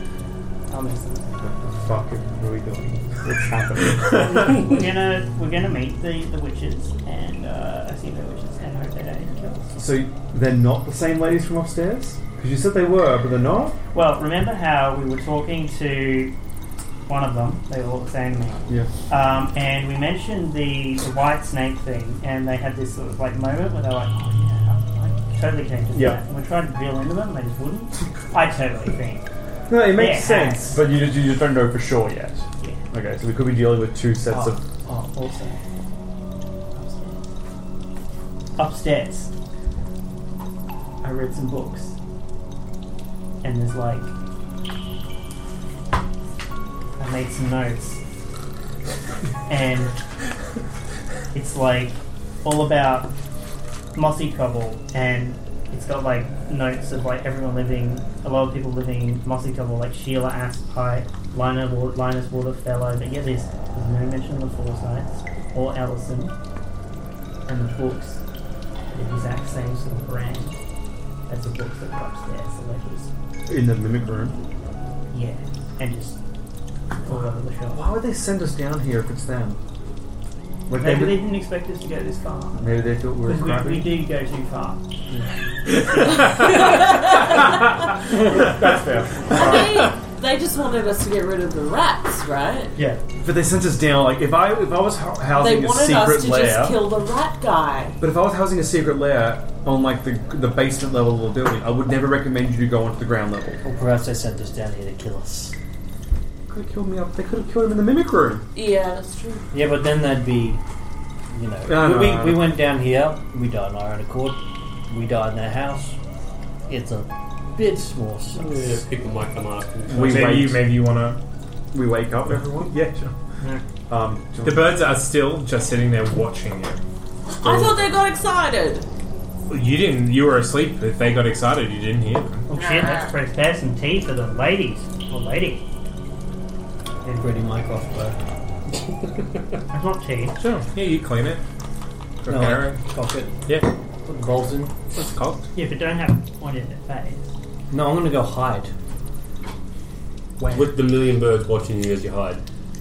I'll miss it. Fuck it. Where are we going? What's happening? We're gonna we're gonna meet the, the witches and uh, I see the witches and hope they don't kill us. so they're not the same ladies from upstairs? Because you said they were, but they're not. Well, remember how we were talking to one of them? They all look the same now. Yeah. Um, and we mentioned the, the white snake thing, and they had this sort of like moment where they're like, "Oh yeah, I, I totally connected with Yeah. that." And we tried to drill into them, they just wouldn't. I totally think. No, it Yeah, it makes sense, has. but you, you just don't know for sure yet. Yeah. Okay, so we could be dealing with two sets Oh, of. oh, also. Upstairs. Upstairs. I read some books. And there's like. I made some notes. and it's like all about mossy cobble and it's got like notes of like everyone living a lot of people living in mossy cobble like Sheila Aspite, Lina, Wa- Linus Waterfellow, but yeah there's, there's no mention of the Forsyths or Allison and the books are the exact same sort of brand as the books that were upstairs so they just In the mimic room. yeah and just all over the shop. Why would they send us down here if it's them? Like Maybe they would- didn't expect us to go this far. maybe they thought we were Because we, crappy. we did go too far. That's fair. they, they just wanted us to get rid of the rats, us, right? Yeah, but they sent us down. Like if I if I was ho- They housing a wanted secret us to lair, just kill the rat guy. but if I was housing a secret lair on like the the basement level of the building, I would never recommend you to go onto the ground level. Or perhaps they sent us down here to kill us. Could have killed me up. They could have killed him in the mimic room. Yeah, that's true. Yeah, but then that'd be, you know, No, we, no, we, no. we went down here. We died in our own accord. We died in their house. It's a bit more. Yeah, people might come after me. We maybe wait. you maybe you want to. We wake up everyone. Yeah, sure. Um, do you The birds are still just sitting there watching you. I thought they got excited. You didn't. You were asleep. If they got excited, you didn't hear them. Oh shit, let's prepare some tea for the ladies. Or lady. Pretty Minecraft, That's not tea. Sure. Yeah, you clean it. No. Prepare it. Cock it. Yeah. Put the bolts in. It's cocked. Yeah, but don't have it pointed at their face. No, I'm gonna go hide. With the million birds watching you as you hide.